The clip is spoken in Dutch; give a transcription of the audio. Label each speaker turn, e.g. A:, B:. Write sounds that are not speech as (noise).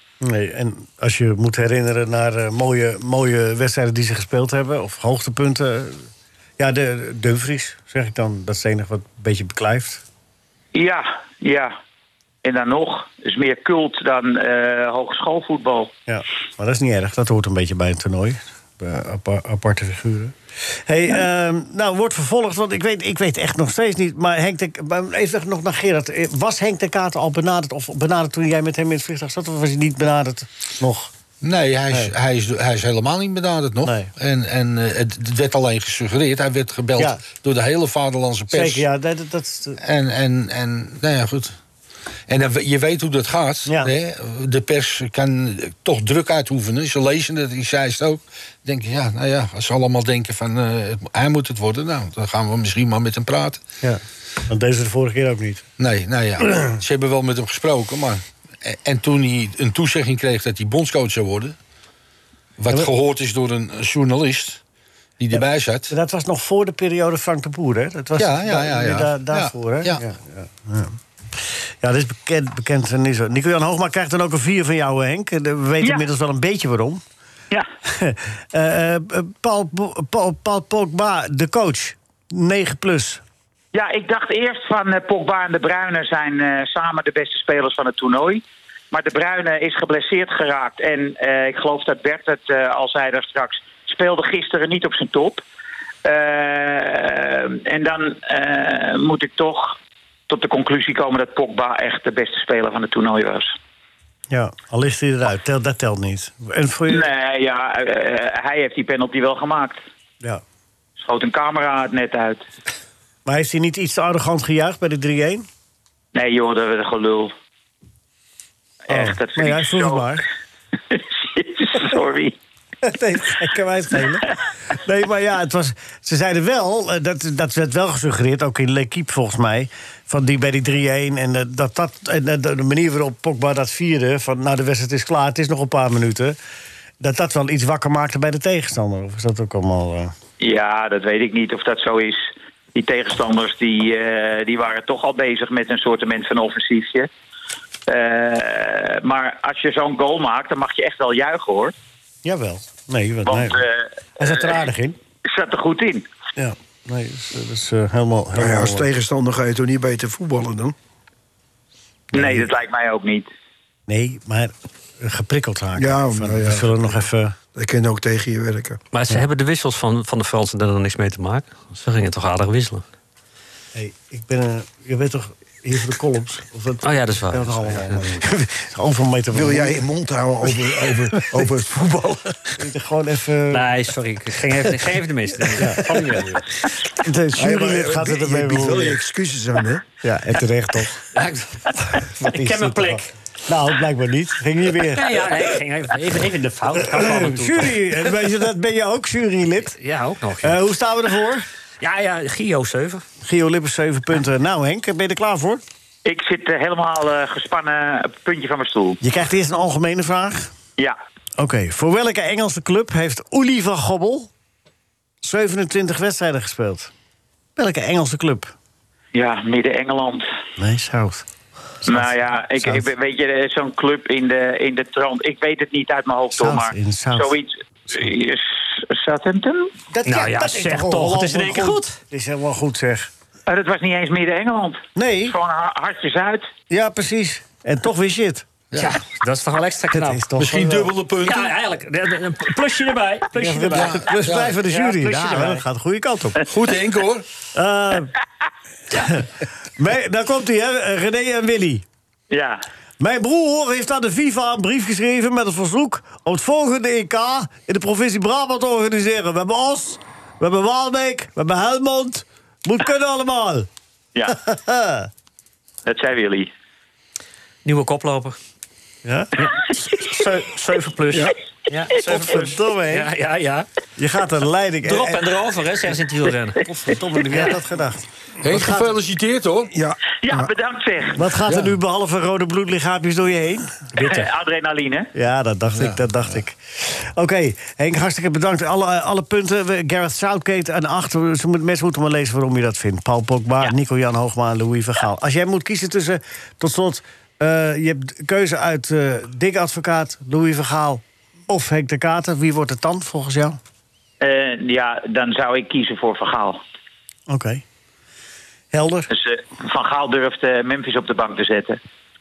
A: nee, en als je moet herinneren naar eh, mooie, mooie wedstrijden die ze gespeeld hebben. of hoogtepunten. eh, Ja, de Dumfries, zeg ik dan. Dat is het enige wat een beetje beklijft.
B: Ja, ja. En dan nog, is meer cult dan eh, hogeschoolvoetbal.
A: Ja, maar dat is niet erg. Dat hoort een beetje bij een toernooi. Bij apa- aparte figuren. Hey, ehm, nou, wordt vervolgd, want ik weet, ik weet echt nog steeds niet. Maar Henk de, maar even nog naar Gerard. Eh, Was Henk de Kater al benaderd? Of benaderd toen jij met hem in het vliegtuig zat? Of was hij niet benaderd nog?
C: Nee, hij is, Hij, is, hij is helemaal niet benaderd nog.
A: Nee.
C: En, en eh, het werd alleen gesuggereerd. Hij werd gebeld
A: Ja.
C: door de hele vaderlandse pers.
A: Zeker, ja. Dat, dat, dat-
C: En, en, en nou ja, goed. En dan, je weet hoe dat gaat.
A: Ja.
C: Hè? De pers kan toch druk uitoefenen. Ze lezen het, die zei het ook. Denken, ja, nou ja, als ze allemaal denken van eh, het- hij moet het worden, nou, dan gaan we misschien maar met hem praten.
A: ja. Want deze de vorige keer ook niet.
C: Nee,
A: (clears throat)
C: nou ja, ze hebben wel met hem gesproken, maar. en- En toen hij een toezegging kreeg dat hij bondscoach zou worden, wat gehoord is door een journalist die erbij zat.
A: Dat was nog voor de periode Frank de Boer, hè? Dat was
C: Ja, ja, ja, ja.
A: da- daarvoor, hè?
C: Ja.
A: ja. ja, ja. Ja, dit is bekend, bekend en niet zo. Nico-Jan Hoogma krijgt dan ook een vier van jou, Henk. eh, We weten
B: Ja.
A: inmiddels wel een beetje waarom.
B: Ja,
A: Eh, eh, Paul, Bo- Paul, Paul Pogba, de coach. 9 plus.
B: Ja, ik dacht eerst van eh, Pogba en De Bruyne zijn eh, samen de beste spelers van het toernooi. Maar De Bruyne is geblesseerd geraakt. En eh, ik geloof dat Bert het eh, al zei daar straks. Speelde gisteren niet op zijn top. Eh, en dan eh, moet ik toch tot de conclusie komen dat Pogba echt de beste speler van het toernooi was.
A: Ja, al ligt hij eruit. Tel, dat telt niet. En voor je...
B: Nee, ja, eh, hij heeft die penalty wel gemaakt.
A: Ja.
B: Schoot een camera het net uit.
A: Maar heeft hij niet iets te arrogant gejuicht bij de 3-1?
B: Nee joh, dat was gelul. Echt, dat
A: maar Oh,
B: vind
A: nou ja,
B: ik
A: vroeg het
B: zo
A: maar.
B: (laughs) Sorry.
A: (laughs) nee, ik kan mij het schelen. Nee, maar ja, het was, ze zeiden wel, eh, dat, dat werd wel gesuggereerd, ook in L'Equipe volgens mij, van die bij die 3-1. En eh, dat, dat, en eh, de de manier waarop Pogba dat vierde, van nou de wedstrijd is klaar, het is nog een paar minuten. Dat dat wel iets wakker maakte bij de tegenstander. Of is dat ook allemaal... eh,
B: Ja, dat weet ik niet of dat zo is. Die tegenstanders die, eh, die waren toch al bezig met een soortement van offensiefje. Eh, maar als je zo'n goal maakt, dan mag je echt wel juichen hoor.
A: Jawel. Nee, wat,
B: Want
A: nee.
B: eh
A: hij zat er aardig in.
B: zat er goed in.
A: Ja. Nee, dat is, dat is, eh, helemaal...
D: Nou ja,
A: helemaal
D: als tegenstander ga je toch niet beter voetballen dan?
B: Nee, dat lijkt mij ook niet.
A: Nee, maar geprikkeld raken.
D: Ja,
A: Van,
D: nou ja.
A: We zullen nog even...
D: Dat kan ook tegen je werken.
E: Maar ze hebben de wissels van, van de Fransen daar dan niks mee te maken. Ze gingen toch aardig wisselen.
A: Hey, ik ben... eh, je weet toch hier voor de columns? Of dat,
E: Oh ja, dat is waar.
A: dat is allemaal... (laughs) Overal mee te
D: Wil jij je mond houden over,
A: (laughs)
D: over, over het voetballen?
A: Gewoon even...
E: Nee, sorry. Ik ging even, ik ging even de mist.
A: De jury
D: Ja, maar, eh,
A: gaat het
D: je
A: ermee
D: biedt wel je
A: bemoeien.
D: excuses aan,
A: (laughs)
D: hè?
A: Ja, en terecht
E: (laughs)
A: toch? (laughs) Wat is
E: Ik
A: dit
E: ken mijn
A: toch?
E: plek.
A: Nou, blijkbaar niet. Ging niet weer.
E: (laughs) Ja, ja, nee, ik ging even, even, even de fout. Ik gaf af en toe.
A: Jury, eh, weet je, dat ben je ook, jurylid.
E: Ja, ook nog.
A: Eh
E: Ja,
A: hoe staan we ervoor?
E: ja, ja Gio 7.
A: Gio Lippers, 7 punten. Nou Henk, ben je er klaar voor?
B: Ik zit eh, helemaal eh, gespannen op het puntje van mijn stoel.
A: Je krijgt eerst een algemene vraag.
B: Ja,
A: Oké, voor welke Engelse club heeft Uli van Gobbel 27 wedstrijden gespeeld? Welke Engelse club?
B: ja Midden-Engeland.
A: Nee, South.
B: nou ja, ik, ik, weet je, er is zo'n club in de, in de trant. Ik weet het niet uit mijn hoofd, hoor,
A: South,
B: maar
A: in South.
B: zoiets... eh, Southampton?
A: Dat,
E: Nou ja,
A: is
E: zeg
A: wel
E: toch, het is in één keer
A: goed.
E: goed.
A: Het is helemaal goed, zeg.
B: Eh, dat was niet eens Midden-Engeland.
A: Nee.
B: Gewoon ha- hartjes uit.
A: Ja, precies. En toch weer shit.
E: Ja, dat is toch wel extra knap.
A: is toch
C: Misschien
A: wel-
C: dubbele punten.
E: Ja, eigenlijk. Een plusje erbij. Plusje erbij.
A: Ja, plus vijf van de jury.
E: Ja,
A: Ja,
E: plusje erbij.
A: dat gaat de goede kant
E: (laughs)
A: op.
C: Goed, Henk, hoor.
A: Eh, Mijn- daar komt hij, hè? René en Willy.
B: Ja.
A: Mijn broer heeft aan de FIFA een brief geschreven met het verzoek om het volgende EK in de provincie Brabant te organiseren. We hebben Os, we hebben Waalwijk, we hebben Helmond. Moet kunnen allemaal. (laughs)
B: Ja. dat zei Willy.
E: Nieuwe koploper.
A: Ja?
E: Zeu- 7 plus. Ja, 7 plus.
A: Verdomme, hè?
E: Ja, ja, ja.
A: Je gaat een leiding.
E: Erop
A: eh,
E: en erover, hè, zeggen ze in het wielrennen.
A: Verdomme, wie had dat gedacht?
C: Henk, gefeliciteerd, hoor.
D: Ja,
B: Ja, bedankt zeg.
A: Wat gaat er nu behalve rode bloedlichaampjes door je heen?
B: (laughs) Adrenaline.
A: Ja, dat dacht ik, dat dacht ik. Oké, Henk, hartstikke bedankt. Alle, eh, alle punten, We- Gareth Southgate en acht. Ze moet, mensen moeten maar lezen waarom je dat vindt. Paul Pogba,
B: Ja.
A: Nico-Jan Hoogma en Louis van Gaal. Als jij moet kiezen tussen, tot slot... eh, je hebt keuze uit eh Dick Advocaat, Louis van Gaal of Henk de Kater. Wie wordt het dan, volgens jou?
B: Eh, ja, dan zou ik kiezen voor Van Gaal.
A: Oké. Helder.
B: Dus eh, Van Gaal durft eh, Memphis op de bank te zetten.